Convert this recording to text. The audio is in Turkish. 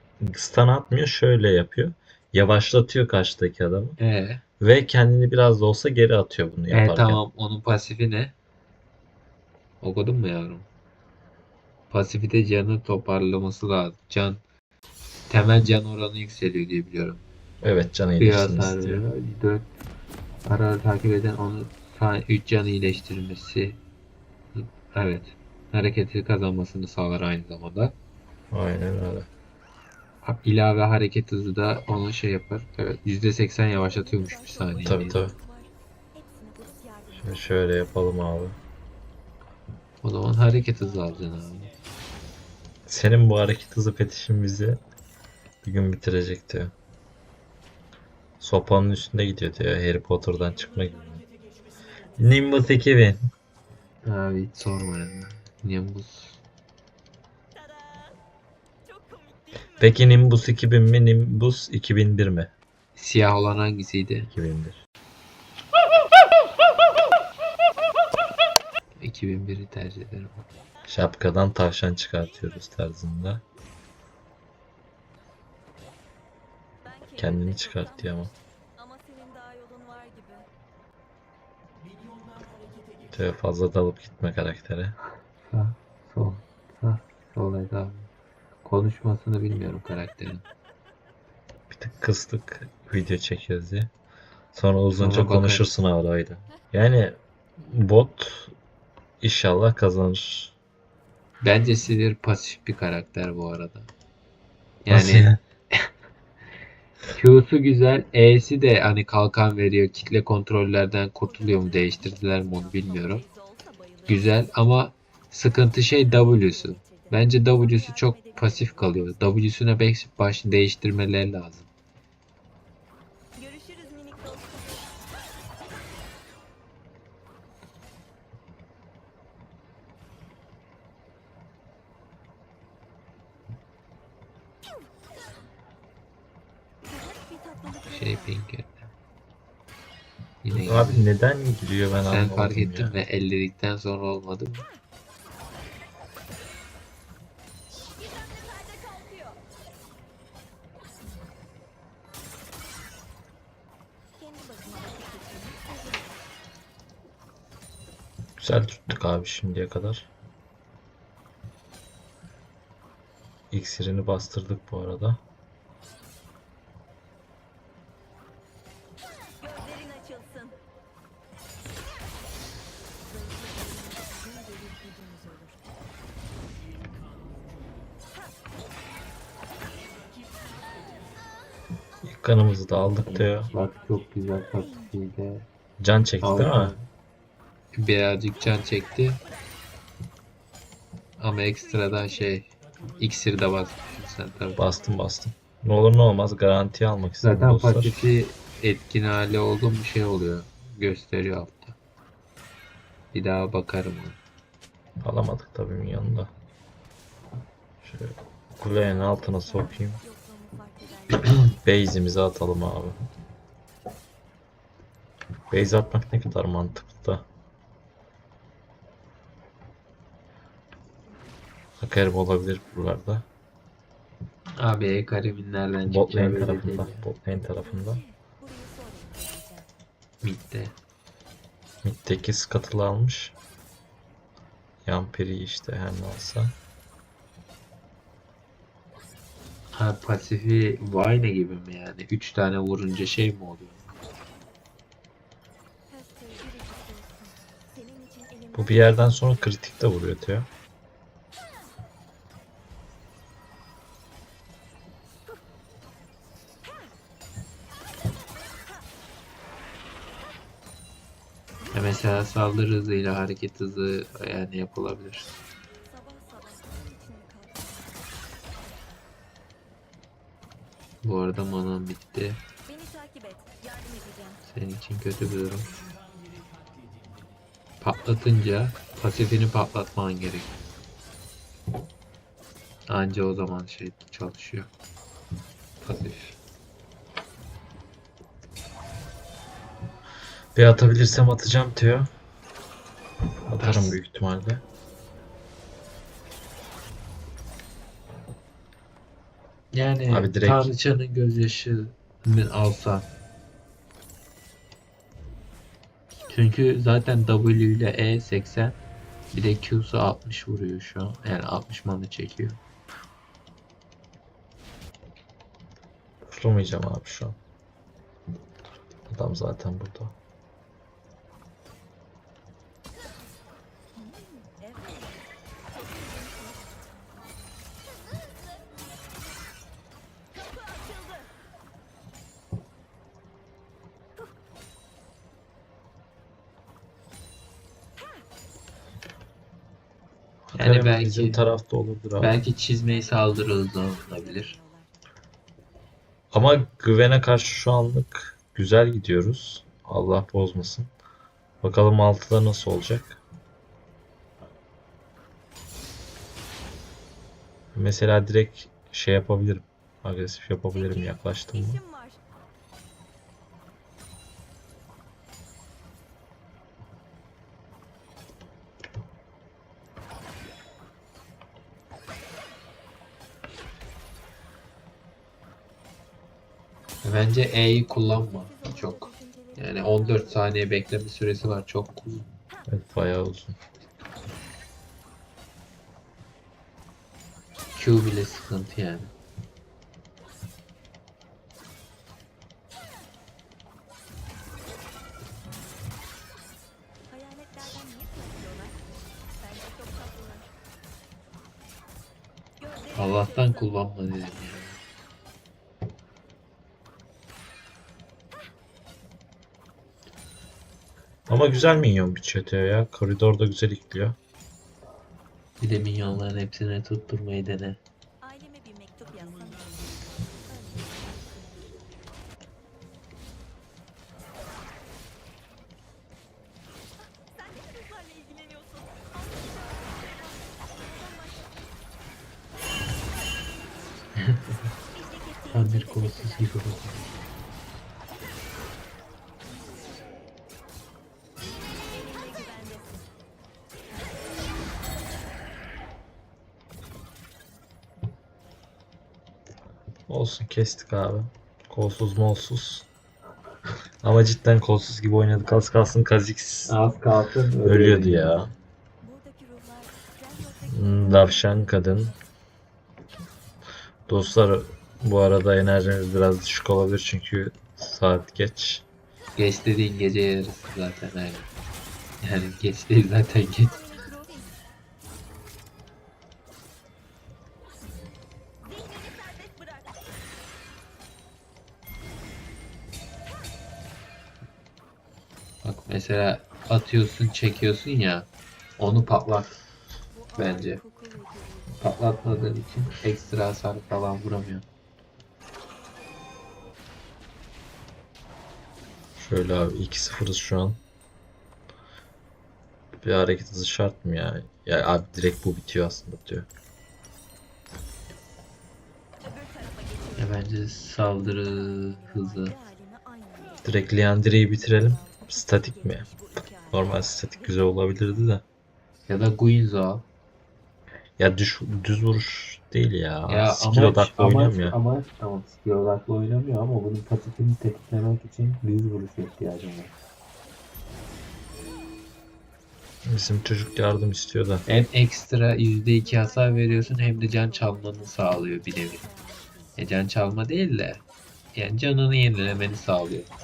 stun atmıyor şöyle yapıyor. Yavaşlatıyor karşıdaki adamı E, ve kendini biraz da olsa geri atıyor bunu e yaparken. tamam onun pasifi ne? Okudun mu yavrum? Pasifi de canı toparlaması lazım. Can temel can oranı yükseliyor diye biliyorum. Evet can iyileşsin hasar istiyor. veriyor. 4 ara ara takip eden onu 3 can iyileştirmesi evet hareketi kazanmasını sağlar aynı zamanda. Aynen öyle. Ha- İlave hareket hızı da onu şey yapar. Evet %80 yavaşlatıyormuş bir saniye. Tabii tabii. Şimdi şöyle yapalım abi. O zaman hareket hızı alacaksın abi. Senin bu hareket hızı fetişin bizi bir gün bitirecek diyor. Sopanın üstünde gidiyor diyor. Harry Potter'dan çıkma gibi. Nimbus 2000. Abi hiç sorma ya. Nimbus. Peki Nimbus 2000 mi Nimbus 2001 mi? Siyah olan hangisiydi? 2001. 2001'i tercih ederim. Şapkadan tavşan çıkartıyoruz tarzında. Kendini çıkart diyor ama. Teo fazla dalıp gitme karaktere. Sağ, sol, sağ, sol Eda. Konuşmasını bilmiyorum karakterin. Bir tık kıstık video çekiyoruz diye. Sonra uzunca Sonra konuşursun arayla. Yani bot inşallah kazanır. Bence Sinir pasif bir karakter bu arada. Nasıl Yani ya? Q'su güzel, E'si de hani kalkan veriyor. Kitle kontrollerden kurtuluyor mu, değiştirdiler mi onu bilmiyorum. Güzel ama sıkıntı şey W'su. Bence W'su çok pasif kalıyor. W'suna baş değiştirmeleri lazım. Neden giriyor ben sen anlamadım fark ya. ettin ve elledikten sonra olmadı. Güzel tuttuk abi şimdiye kadar. İksirini bastırdık bu arada. Kanımızı da aldık Teo. Bak çok güzel pasifiyle. Can çekti değil mi? Birazcık can çekti. Ama ekstradan şey iksir de basmışsın sen tabii. Bastım bastım. Ne olur ne olmaz garantiye almak istedim Zaten dostlar. pasifi etkin hali olduğum bir şey oluyor. Gösteriyor altta. Bir daha bakarım. ona. Alamadık tabii minyonda. Şöyle kulenin altına sokayım. Base'imizi atalım abi. Base atmak ne kadar mantıklı da. Hakarim olabilir buralarda. Abi Ekarim'in nereden Bot çıkacağı belli değil tarafında. ya. Bot lane tarafında. Mid'de. Mid'deki scuttle'ı almış. Yampiri işte her ne olsa. Ha pasifi Vayne gibi mi yani? 3 tane vurunca şey mi oluyor? Bu bir yerden sonra kritik de vuruyor Teo. Ya mesela saldırı hızıyla hareket hızı yani yapılabilir. Bu arada manam bitti. Beni takip et. Yardım edeceğim. Senin için kötü bir durum. Patlatınca pasifini patlatman gerek. Anca o zaman şey çalışıyor. Pasif. Bir atabilirsem atacağım Teo. Atarım büyük ihtimalle. Yani Abi direkt- Tanrıçanın gözyaşını alsan. Çünkü zaten W ile E 80 bir de Q'su 60 vuruyor şu an. Yani 60 mana çekiyor. Vuramayacağım abi şu an. Adam zaten burada. Yani belki- bizim tarafta olurdur abi. Belki çizmeyi saldırı hızlanabilir. Ama Gwen'e karşı şu anlık güzel gidiyoruz. Allah bozmasın. Bakalım altıda nasıl olacak. Mesela direkt şey yapabilirim. Agresif yapabilirim yaklaştım mı? Bence E'yi kullanma çok. Yani 14 saniye bekleme süresi var çok uzun. Evet bayağı uzun. Q bile sıkıntı yani. Hayaletlerden niye korkuyorlar? Bence çok tatlılar. Gözleri Allah'tan kullanma dedim ya. Ama güzel minyon biçiyor Teo ya. Koridorda güzel ikliyor. Bir de minyonların hepsine tutturmayı dene. Aileme bir mektup yazsana. Sen de mi ruhlarla ilgileniyorsun? Tam bir kolsuz gibi oldu. Olsun kestik abi. Kolsuz molsuz. Ama cidden kolsuz gibi oynadık. Az kalsın Kha'Zix Az kalsın ölüyordu ya. Davşan kadın. Dostlar bu arada enerjimiz biraz düşük olabilir çünkü saat geç. Geç dediğin gece yarısı zaten aynen. Yani geç değil zaten geç. Mesela atıyorsun çekiyorsun ya onu patlat. Bence. Patlatmadığın için ekstra hasar falan vuramıyor. Şöyle abi 2-0'ız şu an. Bir hareket hızı şart mı ya? Ya abi direkt bu bitiyor aslında diyor. Ya bence saldırı hızı. Direkt Leandri'yi bitirelim. Statik mi? Normal statik güzel olabilirdi de. Ya da Guinzo al. Ya düş, düz vuruş değil ya. Ya Skill amaç, odaklı amaç, oynamıyor. amaç tamam skill odaklı oynamıyor ama bunun pasifini tetiklemek için düz vuruş ihtiyacım var. Bizim çocuk yardım istiyor da. Hem ekstra %2 hasar veriyorsun hem de can çalmanı sağlıyor bir nevi. E, can çalma değil de yani canını yenilemeni sağlıyor.